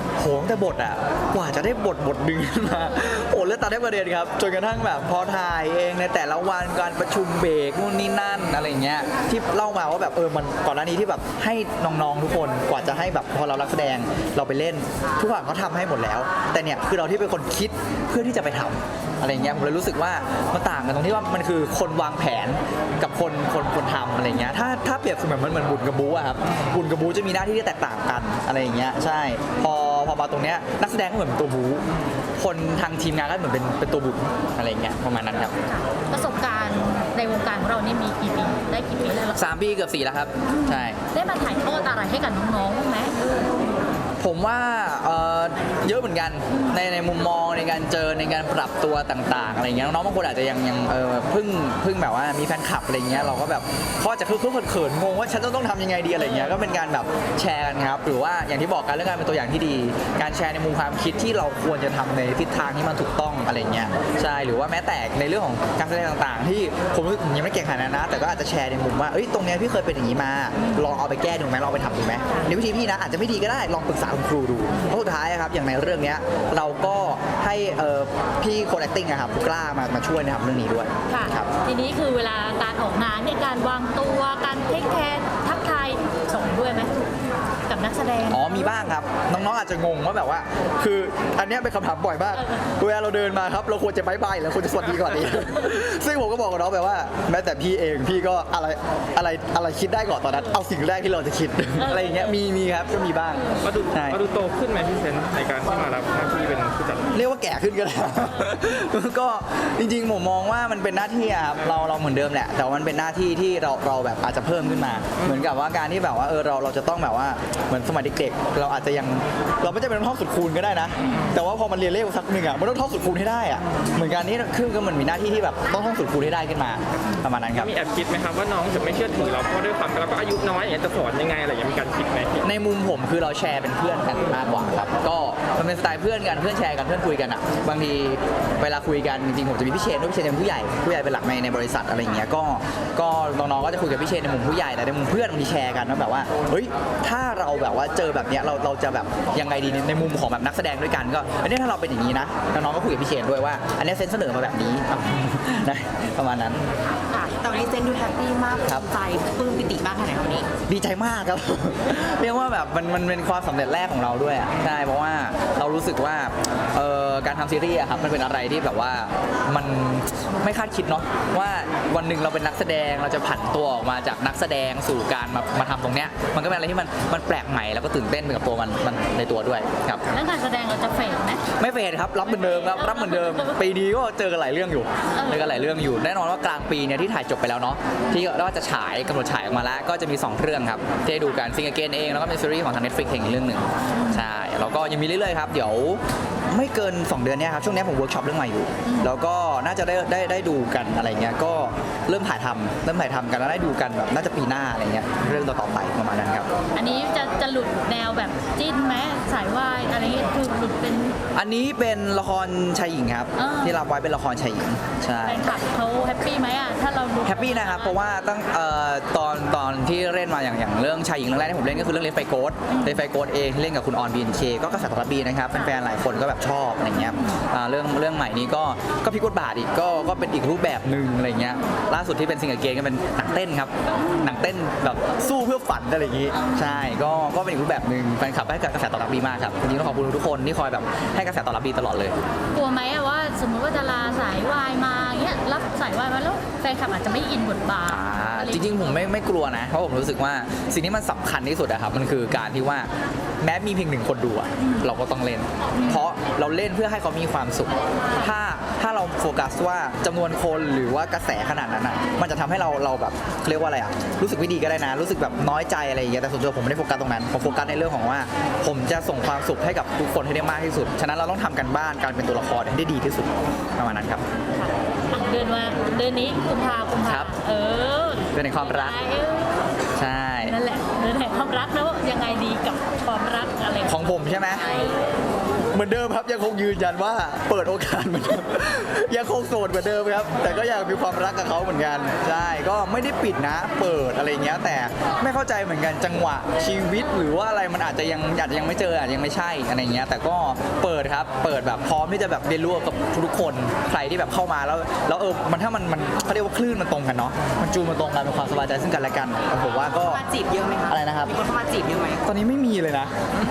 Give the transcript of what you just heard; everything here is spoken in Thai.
โหตั้งแต่บทอะกว่าจะได้บทบทดึงขึ้นมา โอ้เลือดตาได้ประเด็นครับ จนกระทั่งแบบพอถ่ายเองในแต่ละวันการประชุมเบรกนู่นนี่นั่นอะไรเงี้ยที่เล่ามาว่าแบบเออมันก่อนหน้านี้ที่แบบให้น้องๆทุกคนกว่าจะให้แบบพอเรารับแสดงเราไปเล่น ทุกอย่างเขาทำให้หมดแล้ว แต่เนี่ยคือเราที่เป็นคนคิดเพื่อที่จะไปทำอะไรเงี้ยผมเลยรู้สึกว่ามันต่างกันตรงที่ว่ามันคือคนวางแผนกับคนคนคนทำอะไรเงี้ยถ้าถ้าเปรียบเสมือนมันเหมือนบุญกับบูอะครับบุญกับบูจะมีหน้าที่ที่แตกต่างกันอะไรอย่างเงี้ยใช่พอ พอมาตรงเนี้ยนักแสดงก็เหมือนเป็นตัวบูคนทางทีมงานก็เหมือนเป็นเป็นตัวบุญอะไรเงี้ยประมาณนั้นครับค่ะประสบการณ์ในวงการของเรานี่มีกี่ปีได้กี่ปีแล้วล่ะสามปีเกือบสี่แล้วครับใช่ได้มาถ่ายทอดอะไรให้กับน้องๆบ้างไหมผมว่าเอ่อเยอะ เหมือนกันในในมุมมองในการเจอในการปรับตัวต่าง ๆ อะไรเงี้ยน้องๆบางคนอาจจะยังยังเออเพิ่งเพิ่งแบบว่ามีแฟนคลับอะไรเงี้ยเราก็แบบเขาอาจจะคือเพิ่งเขินๆงงว่าฉันจะต้องทำยังไงดีอะไรเงี้ยก็เป็นการแบบแชร์กันครับหรือว่าอย่างที่บอกกันเรื่องการเป็นตัวอย่างที่ดี การแชร์ในมุมความคิดที่เราควรจะทำในทิศทางที่มันถูกต้องอะไรเงี้ยใช่หรือว่าแม้แต่ในเรื่องของการแสดงต่างๆ ที่ผมรู้สึกผมยังไม่เก่งขนาดนั้นนะ แต่ก็อาจจะแชร์ในมุมว่าเอ้ยตรงเนี้ยพี่เคยเป็นอย่างนี้มาลองเอาไปแก้ดูไหมลองไปทำดูไหมในวิธีพี่นะอาจจะไม่ดีก็ได้ลองปรึกษาคุณครูดูเพราะสุดท้ายอะครับอย่างในเรื่องเนี้ยเราก็ให้เอ่อพี่คน acting อะครับกล้ามามาช่วยนะครับเรื่องนี้ด้วยค่ะครับทีนี้คือเวลาการออกงานเนี่ยการวางตัวการเทคแคร์ทักทายส่งด้วยไหม กับนักแสดง อ๋อมีบ้างครับ น้องๆอาจจะงงว่าแบบว่า คืออันเนี้ยเป็นคำถามบ่อยมากเออเวลาเราเดินมาครับ เราควรจะบายบายหรือควรจะสวัสดีก่อนดี ซึ่งผมก็บอกกับน้องไปว่า แม้แต่พี่เองพี่ก็อะไรอะไรอะไรคิดได้ก่อนตอนนั้น เอาสิ่งแรกที่เราจะคิด อะไรอย่างเงี้ยมีมีครับก็มีบ้างก็ดูใช่ก็ดูโตขึ้นไหมพี่เซนในการที่มารับหน้าที่เป็นผู้จัดเรียกว่าว่าแก่ขึ้นก็ได้ก็จริงๆผมมองว่ามันเป็นหน้าที่อะครับเราเราเหมือนเดิมแหละแต่ว่ามันเป็นหน้าที่ที่เราเราแบบอาจจะเพิ่มขึ้นมา เหมือนกับว่าการที่แบบว่าเออเราเราจะต้องแบบว่าเหมือนสมัยเด็กๆ เราอาจจะยังเราไม่จำเป็นต้องท่องสุดคูณก็ได้นะ แต่ว่าพอมันเรียนเลขสักหนึ่งอะมันต้องท่องสุดคูณให้ได้อะเหมือนกันนี่คือก็เหมือนมีหน้าที่ที่แบบต้องท่องสุดคูณให้ได้ขึ้นมาประมาณนั้นครับมีแอบคิดไหมครับว่าน้องจะไม่เชื่อถือเราเพราะด้วยความที่เราก็อายุน้อยอย่างเงี้ยจะสอนยังไงอะไรอย่างเงี้ยมีการคิดไหมในมุมผมคือเราแชร์เป็นเพื่อนกันมากกว่าครับก็มันเป็นสไตล์เพื่อนกันเพื่อนแชร์กันเพื่อนคุยกันอะบางทีเวลาคุยกันจริงๆผมจะมีพี่เชนด้วยพี่เชนเป็นผู้ใหญ่ผู้ใหญ่เป็นหลักในในบริษัทอะไรอย่างเงี้ยก็ก็น้องๆก็จะคุยกับพี่เชนในมุมผู้ใหญ่แต่ในมุมเพื่อนบางทีแชร์กันว่าแบบว่าเฮ้ยถ้าเราแบบว่าเจอแบบเนี้ยเราเราจะแบบยังไงดีในในมุมของแบบนักแสดงด้วยกันก็อันนี้ถ้าเราเป็นอย่างนี้นะน้องๆก็คุยกับพี่เชนด้วยว่า อันนี้เซนเสนอมาแบบนี้นะประมาณนั้น ค่ะแต่วันนี้เจนดูแฮปปี้มากครับ ภูมิใจปลื้มปิติมากขนาดไหนวันนี้ ดีใจมากครับ เรียกว่าแบบมันมันเป็นความสำเร็จแรกของเราด้วยอะใช่เพราะว่าเรารู้สึกว่าเอ่อการทำซีรีส์อะครับมันเป็นอะไรที่แบบว่ามันไม่คาดคิดเนาะว่าวันหนึ่งเราเป็นนักแสดงเราจะผันตัวออกมาจากนักแสดงสู่การมามาทำตรงเนี้ยมันก็เป็นอะไรที่มันมันแปลกใหม่แล้วก็ตื่นเต้นไปกับตัวมันมันในตัวด้วยครับ แล้วการแสดงเราจะเฟดไหม ไม่เฟดครับรับเหมือนเดิมครับรับเหมือนเดิม ปีนี้ก็เจอกันหลายเรื่องอยู่เออเจอกันหลายเรื่องอยู่แน่นอนว่ากลางปีเนี่ยที่ถ่ายจบไปแล้วเนาะที่ว่าจะฉายกำหนดฉายออกมาแล้วก็จะมี 2 เรื่องครับที่ให้ดูกันซิงเกิลเองแล้วก็เป็นซีรีส์ของทาง Netflix เองอีกเรื่องหนึ่งใช่แล้วก็ยังมีเรื่อยๆครับเดี๋ยวไม่เกิน 2 เดือนเนี้ยครับช่วงเนี้ยผมเวิร์กช็อปเรื่องใหม่อยู่ แล้วก็น่าจะได้ได้ได้ดูกันอะไรเงี้ยก็ เริ่มถ่ายทำเริ่มถ่ายทำกันแล้วได้ดูกันแบบน่าจะปีหน้าอะไรเงี้ยเรื่องต่อๆไปประมาณนั้นครับ อันนี้จะจะหลุดแนวแบบจิ้นไหมสายวายอะไรเงี้ยคือหลุดเป็น อันนี้เป็นละครชายหญิงครับอ่า ที่รับไว้เป็นละครชายหญิงใช่ แฟนคลับเขาแฮปปี้ไหมอะถ้าเราหลุดแฮปปี้นะครับ เพราะว่าตั้งเอ่อตอนตอนที่เล่นมาอย่างอย่างเรื่องชายหญิงเรื่องแรกที่ผมเล่นก็คือเรื่องเลนไฟโกดเลนไฟโกดเองที่เล่นกับคุณออนบีนเคก็กระแสตอบรับดีนะครับแฟนๆหลายคนก็แบบชอบอะไรเงี้ยอ่าเรื่องเรื่องใหม่นี้ก็ก็พลิกบทบาทอีกก็ก็เป็นอีกรูปแบบหนึ่งอะไรเงี้ยล่าสุดที่เป็นซิงเกิลเกนก็เป็นหนังเต้นครับหนังเต้นแบบสู้เพื่อฝันอะไรอย่างงี้ใช่ก็ก็เป็นอีกรูปแบบหนึ่งแฟนคลับให้กระแสตอบรับดีมากครับจริงๆต้องขอบคุณทุกคนที่คอยแบบให้กระแสตอบรับดีตลอดเลย กลัวไหมอะว่าสมมติว่าดาราสายวายมาายวายมาแล้วแฟนคลับอาจจะไม่อินบทบาทอ่าอะไจริงๆผมไม่ไม่กลัวนะ เพราะผมรู้สึกว่าสิ่งที่มันสำคัญที่สุดอะครับมันคือการที่ว่าแม้มีเพียงหนึ่งคนดูอะเราก็ต้องเล่น เพราะเราเล่นเพื่อให้เขามีความสุข ถ้าถ้าเราโฟกัสว่าจำนวนคนหรือว่ากระแสขนาดนั้นอะมันจะทำให้เราเราแบบเขาเรียกว่าอะไรอะรู้สึกไม่ดีก็ได้นะ รู้สึกแบบน้อยใจอะไรอย่างเงี้ยแต่ส่วนตัวผมไม่ได้โฟกัสตรงนั้นผมโฟกัสในเรื่องของว่า ผมจะส่งความสุขให้กับทุกคนให้ได้มากที่สุด ฉะนั้นเราต้องทำกันบ้านการเป็นตัวละครให้ได้ดีที่สุดประมาณนั้นครับค่ะอะ เดือนว่าเดือนนี้กุมภากุมคภารับ เออเดือนแห่งความรัก เออใช่ นั่นแหละเดือนแห่งความรักแล้วยังไงดีกับความรักอะไรของผมใช่ไหม เหมือนเดิมครับยังคงยืนยันว่าเปิดโอกาสเหมือนเดิมยังคงโสดเหมือนเดิมครับ แต่ก็อยากมีความรักกับเขาเหมือนกันใช่ก็ไม่ได้ปิดนะ เปิดอะไรเงี้ยแต่ไม่เข้าใจเหมือนกันจังหวะชีวิตหรือว่าอะไรมันอาจจะยังอาจจะยังไม่เจออาจจะยังไม่ใช่อะไรเงี้ยแต่ก็เปิดครับเปิดแบบพร้อมที่จะแบบเรียนรู้กับทุกๆคนใครที่แบบเข้ามาแล้วแล้วเออมันถ้ามันมันเขาเรียกว่าคลื่นมันตรงกันเนาะมันจูนมันตรงกันเป็นความสบายใจซึ่งกันและกันผมว่าก็มาจีบเยอะไหมคะอะไรนะครับมีคนเข้ามาจีบเยอะไหมตอนนี้ไม่มีเลยนะ